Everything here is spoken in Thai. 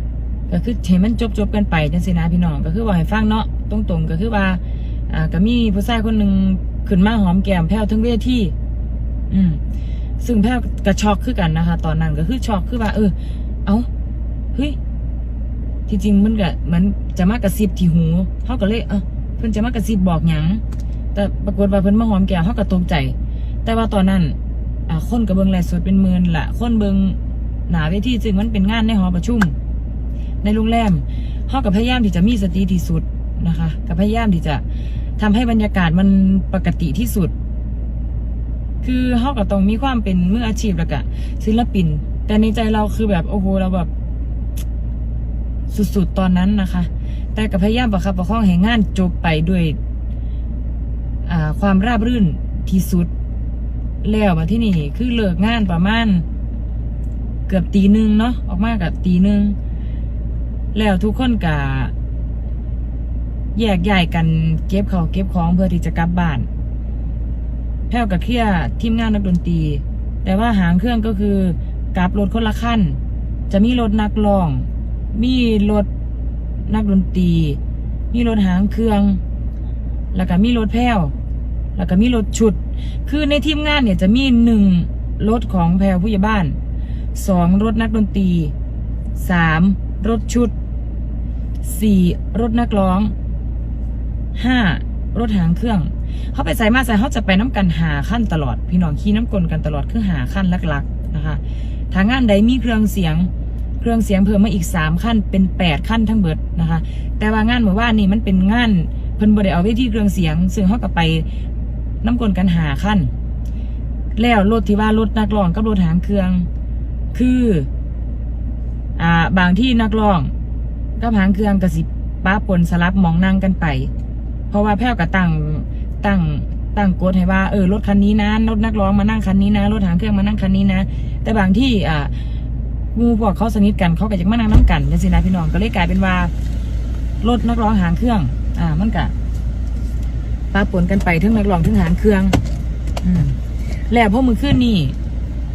ก็คือเห็นมันจบจบๆกันไปจังสินะพี่น้องก็คือว่าให้ฟังเนาะตรงๆ ก็คือว่า อ่าก็มีผู้ชายคนหนึ่งขึ้นมาหอมแก้มแพ้วทั้งเวทีอืม ซึ่งแพ้วก็ช็อกคือกันนะคะ ตอนนั้นก็คือช็อกคือว่า เออ เอ้าเฮ้ยที่จริงมันก็มือนจะมากระซิบที่หูเขาก็เลยเออเพิ่นจะมากระซิบบอกหยังแต่ปรากฏว่าเพิ่นมาหอมแก้มเขาก็ตกใจ แต่ว่าตอนนั้นคนกับเบิงไลฟ์สดเป็นหมื่นละคนเบิงหนาเวทีซึ่งมันเป็นงานในหอประชุม ในโรงแรมเขากับพยายามที่จะมีสติที่สุดนะคะกับพยายามที่จะทำให้บรรยากาศมันปกติที่สุด คือเขาก็ต้องมีความเป็นมืออาชีพแล้วก็ศิลปิน แต่ในใจเราคือแบบโอ้โหเราแบบสุดๆตอนนั้นนะคะ แต่กับพยายามประคับประคองให้งานจบไปด้วยความราบรื่นที่สุด แล้วมาที่นี่คือเลิกงานประมาณเกือบตีหนึ่งเนาะออกมากับตีหนึ่งแล้วทุกคนกะแยกย้ายกันเก็บเของเก็บของเพื่อที่จะกลับบ้าน แพ้วกับเคลียทีมงานนักดนตรี แต่ว่าหางเครื่องก็คือกลับรถคนละขั้น จะมีรถนักร้อง มีรถนักดนตรี มีรถหางเครื่อง แล้วก็มีรถแพ้วแล้วก็มีรถชุด คือในทีมงานเนี่ยจะมีหนึ่งรถของแพรผู้ใหญ่บ้านสองรถนักดนตรีสามรถชุดสี่รถนักร้องห้ารถหางเครื่อง เขาไปใส่มาใส่เขาจะไปน้ำกันหาขั้นตลอด พี่น้องขี่น้ำกลนกันตลอดคือหาขั้นลักๆนะคะทางงานใดมีเครื่องเสียงเครื่องเสียงเพิ่มมาอีกสามขั้นเป็นแปดขั้นทั้งเบิดนะคะ แต่ว่างานเมื่อวานนี้มันเป็นงานเพิ่นบ่ได้เอาเวทีเครื่องเสียง ซึ่งเขาก็ไป น้ำกลกันหาขั้น แล้วรถที่ว่ารถนักร้องกับรถหางเครื่อง คือ อ่า บางที่นักร้องกับหางเครื่องกระสิบป้าปนสลับมองนั่งกันไป เพราะว่าแพ้วกับตั้งตั้งตั้งกฎให้ว่าเออรถคันนี้นะรถนักร้องมานั่งคันนี้นะรถหางเครื่องมานั่งคันนี้นะ แต่บางที่อ่ามูพวกเขาสนิทกันเขาก็จะมานั่งน้ำกันจังสินะพี่น้องก็เลยกลายเป็นว่ารถนักร้องหางเครื่อง อ่ามันกะ ปาปนกันไปทั้งนักร้องทั้งหางเครื่อง อืมแล้วพอมือขึ้นนี่